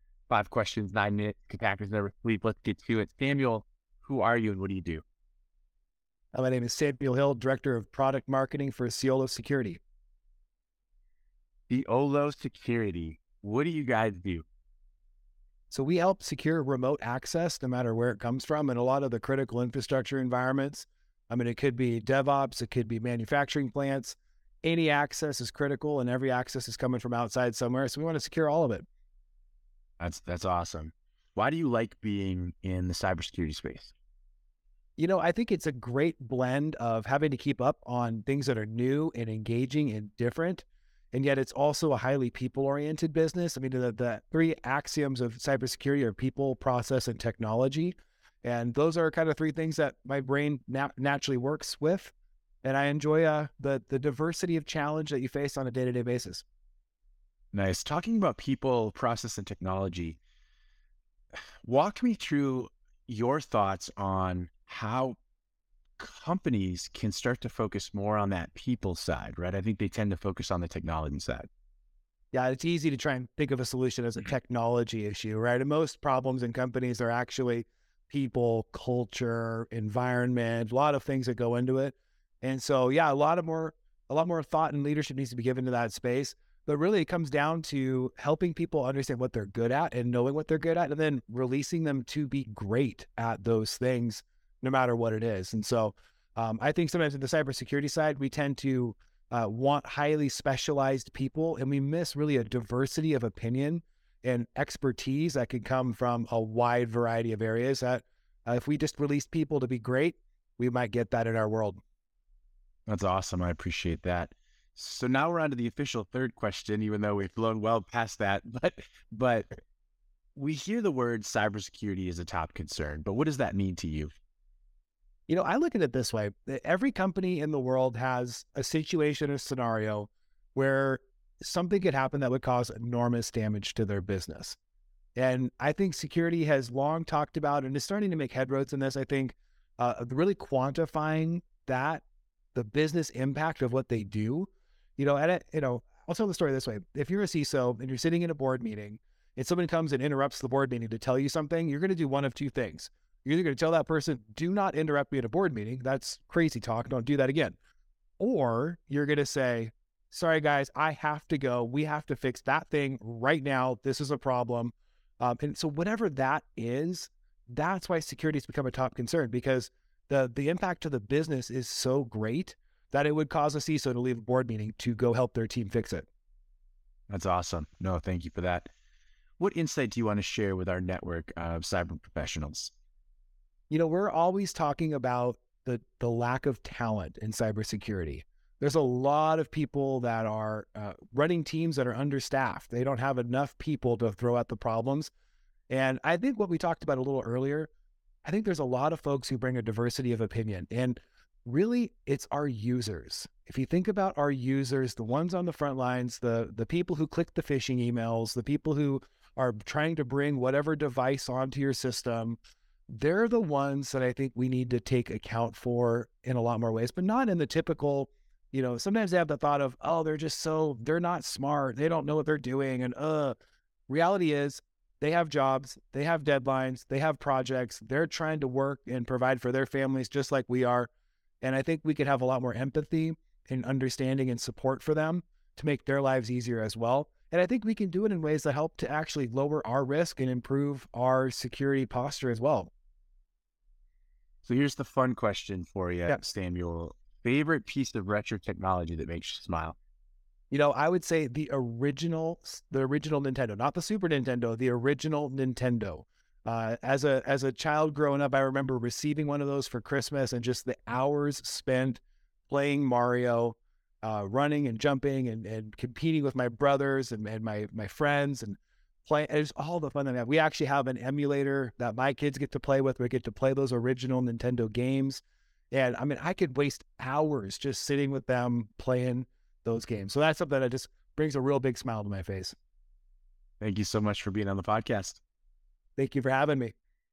Five questions, nine minutes. Compactors never sleep. Let's get to it. Samuel, who are you and what do you do? Uh, my name is Samuel Hill, Director of Product Marketing for Cyolo Security. Cyolo Security. What do you guys do? So we help secure remote access no matter where it comes from and a lot of the critical infrastructure environments. I mean, it could be DevOps, it could be manufacturing plants. Any access is critical and every access is coming from outside somewhere. So we want to secure all of it. That's that's awesome. Why do you like being in the cybersecurity space? You know, I think it's a great blend of having to keep up on things that are new and engaging and different and yet it's also a highly people oriented business. I mean, the, the three axioms of cybersecurity are people, process, and technology. And those are kind of three things that my brain na- naturally works with. And I enjoy uh, the, the diversity of challenge that you face on a day to day basis. Nice. Talking about people, process, and technology, walk me through your thoughts on how companies can start to focus more on that people side, right? I think they tend to focus on the technology side. Yeah, it's easy to try and think of a solution as a mm-hmm. technology issue, right? And most problems in companies are actually people, culture, environment, a lot of things that go into it. And so, yeah, a lot of more, a lot more thought and leadership needs to be given to that space. But really, it comes down to helping people understand what they're good at and knowing what they're good at, and then releasing them to be great at those things no matter what it is. And so um, I think sometimes in the cybersecurity side, we tend to uh, want highly specialized people and we miss really a diversity of opinion and expertise that could come from a wide variety of areas that uh, if we just release people to be great, we might get that in our world. That's awesome. I appreciate that. So now we're on to the official third question, even though we've blown well past that. But but we hear the word cybersecurity is a top concern. But what does that mean to you? You know, I look at it this way every company in the world has a situation or scenario where something could happen that would cause enormous damage to their business. And I think security has long talked about and is starting to make headroads in this. I think uh, really quantifying that, the business impact of what they do. You know, at it, you know, I'll tell the story this way: if you're a CISO and you're sitting in a board meeting, and someone comes and interrupts the board meeting to tell you something, you're going to do one of two things. You're either going to tell that person, do not interrupt me at a board meeting. That's crazy talk. Don't do that again. Or you're going to say, sorry, guys, I have to go. We have to fix that thing right now. This is a problem. Um, and so, whatever that is, that's why security has become a top concern because the, the impact to the business is so great that it would cause a CISO to leave a board meeting to go help their team fix it. That's awesome. No, thank you for that. What insight do you want to share with our network of cyber professionals? you know, we're always talking about the the lack of talent in cybersecurity. There's a lot of people that are uh, running teams that are understaffed. They don't have enough people to throw at the problems. And I think what we talked about a little earlier, I think there's a lot of folks who bring a diversity of opinion. And really, it's our users. If you think about our users, the ones on the front lines, the the people who click the phishing emails, the people who are trying to bring whatever device onto your system, they're the ones that I think we need to take account for in a lot more ways, but not in the typical, you know, sometimes they have the thought of, oh, they're just so, they're not smart. They don't know what they're doing. And, uh, reality is they have jobs, they have deadlines, they have projects, they're trying to work and provide for their families just like we are. And I think we could have a lot more empathy and understanding and support for them to make their lives easier as well. And I think we can do it in ways that help to actually lower our risk and improve our security posture as well. So here's the fun question for you, yep. Samuel. Favorite piece of retro technology that makes you smile? You know, I would say the original, the original Nintendo, not the Super Nintendo, the original Nintendo. Uh, as a as a child growing up, I remember receiving one of those for Christmas and just the hours spent playing Mario, uh, running and jumping and, and competing with my brothers and, and my my friends and play. It's all the fun that we have. We actually have an emulator that my kids get to play with. We get to play those original Nintendo games. And I mean, I could waste hours just sitting with them playing those games. So that's something that just brings a real big smile to my face. Thank you so much for being on the podcast. Thank you for having me.